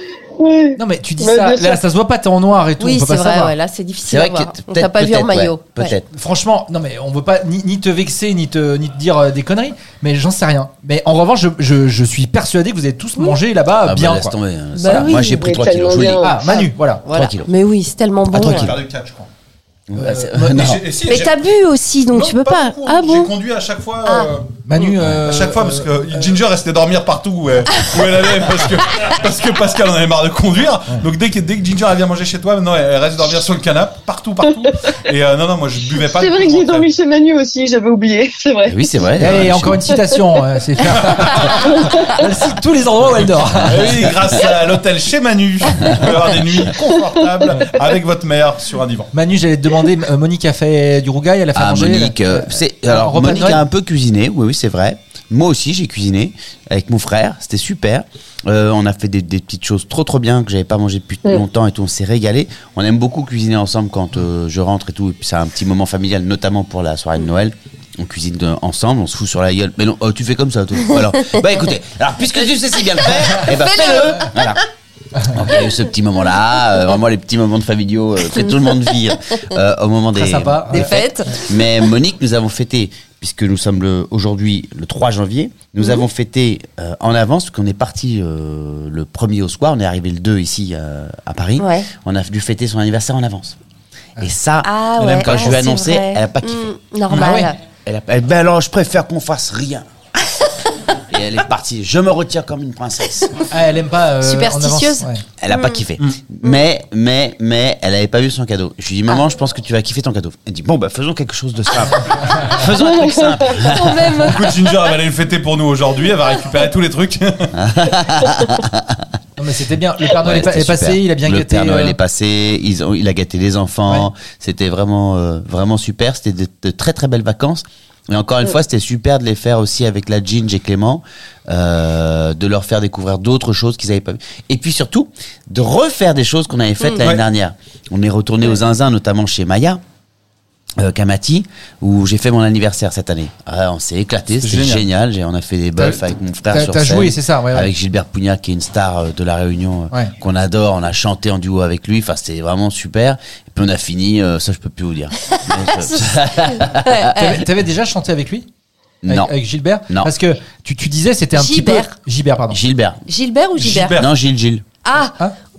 Ouais. Non, mais tu dis Mais ça, bien sûr. là, ça se voit pas, t'es en noir et tout. on Oui, peut c'est pas vrai, savoir. ouais, là c'est C'est difficile à vrai que voir. t- On t'a peut-être, pas vu en peut-être, maillot. ouais, peut-être. Ah, Franchement, non mais on veut pas ni, ni te vexer ni te ni te dire euh, des conneries, mais j'en sais rien. Mais en revanche, je, je- je suis persuadé que vous avez tous mangé là-bas Ah, bah, bien. laisse quoi. tomber, hein, Bah ça va. oui, Moi, j'ai pris mais 3 kilos. Je vous le dis. tellement bien. Ah Manu, voilà. Voilà. kilos. Mais oui, c'est tellement bon. trois là. kilos. J'ai perdu quatre, je crois. Ouais, c'est- euh, non. J'ai- et si, Ah, Mais j'ai- t'as bu aussi, donc Non, tu peux pas pas. beaucoup, Ah J'ai bon conduit à chaque fois. Ah. euh, Manu, euh, à chaque fois, parce que euh, Ginger restait dormir partout où elle, où elle allait, parce que, parce que Pascal en avait marre de conduire. Donc dès que, dès que Ginger elle vient manger chez toi, maintenant elle reste dormir sur le canapé, partout, partout. Et euh, non, non, moi je buvais pas. C'est vrai que j'ai J'entrais. dormi chez Manu aussi, j'avais oublié, c'est vrai. Eh Oui, c'est vrai. Allez, Euh, encore je- une citation. euh, c'est Elle cite tous les endroits où elle dort. Ah Oui, grâce à l'hôtel chez Manu, vous pouvez avoir des nuits confortables avec votre mère sur un divan. Manu, j'allais te demander, euh, Monique a fait du rougail, elle a fait Ah, manger. Monique, euh, c'est, alors, repas de Monique Noël. a un peu cuisiné, oui, oui, c'est vrai. Moi aussi, j'ai cuisiné avec mon frère, c'était super. Euh, on a fait des, des petites choses trop trop bien que j'avais pas mangé depuis longtemps et tout, on s'est régalé. On aime beaucoup cuisiner ensemble quand euh, je rentre et tout, et puis c'est un petit moment familial, notamment pour la soirée de Noël. On cuisine de- ensemble, on se fout sur la gueule. Mais non, oh, tu fais comme ça, toi. Alors, bah écoutez, alors puisque tu sais si bien le faire, eh ben, fais-le. Voilà. Donc, il y a eu ce petit moment-là, euh, vraiment les petits moments de familiaux euh, que tout le monde vit euh, au moment Très des, sympa. Des Ouais. fêtes mais Monique, nous avons fêté, puisque nous sommes le- aujourd'hui le 3 janvier, nous Mhm. avons fêté euh, en avance, parce qu'on est parti euh, le 1er au soir, on est arrivé le 2 ici euh, à Paris. Ouais. On a dû fêter son anniversaire en avance. Et ça, Ah ouais. même quand je lui ai ah, c'est annoncé, vrai. elle a pas kiffé. Mm, normal. Ah ouais. Elle a pas- eh ben alors, je préfère qu'on fasse rien. Et elle est partie. Je me retire comme une princesse. Ah, elle aime pas. euh, Superstitieuse. en avance, ouais. Elle a pas kiffé. Mais, mais, mais, elle avait pas vu son cadeau. Je lui dis, maman, je pense que tu vas kiffer ton cadeau. Elle dit, bon, bah, faisons quelque chose de simple. faisons un truc simple. Quand même. Écoute, Ginger, elle va aller le fêter pour nous aujourd'hui, elle va récupérer tous les trucs. Non, mais c'était bien. Le Père Noël Ouais, est pa- c'était est passé, super. il a bien le gâté. Père Noël euh, est passé, ils ont, il a gâté les enfants. C'était vraiment, euh, vraiment super. C'était de, de très très belles vacances. Et encore une fois, c'était super de les faire aussi avec la Ginge et Clément, euh, de leur faire découvrir d'autres choses qu'ils n'avaient pas vues. Et puis surtout, de refaire des choses qu'on avait faites Mm. l'année Ouais. dernière. On est retourné aux Zinzins, notamment chez Maya. euh, Kamati, où j'ai fait mon anniversaire cette année. Ah, on s'est éclaté, C'était c'était génial. génial. J'ai- On a fait des T'as- buffs avec mon frère t'as- sur t'as joué, scène, c'est ça, ouais, ouais. Avec Gilbert Pugna, qui est une star euh, de la Réunion, euh, Ouais. qu'on adore. On a chanté en duo avec lui. Enfin, c'était vraiment super. Et puis on a fini. euh, ça, je peux plus vous dire. Mais, euh, T'avais t'avais déjà chanté avec lui Avec- non, Avec Gilbert Non. Parce que tu, tu disais c'était un petit peu. Gilbert. Gilbert, pardon. Gilbert. Gilbert ou Gilbert, Gilbert. Non, Gilles, Gilles. Ah Hein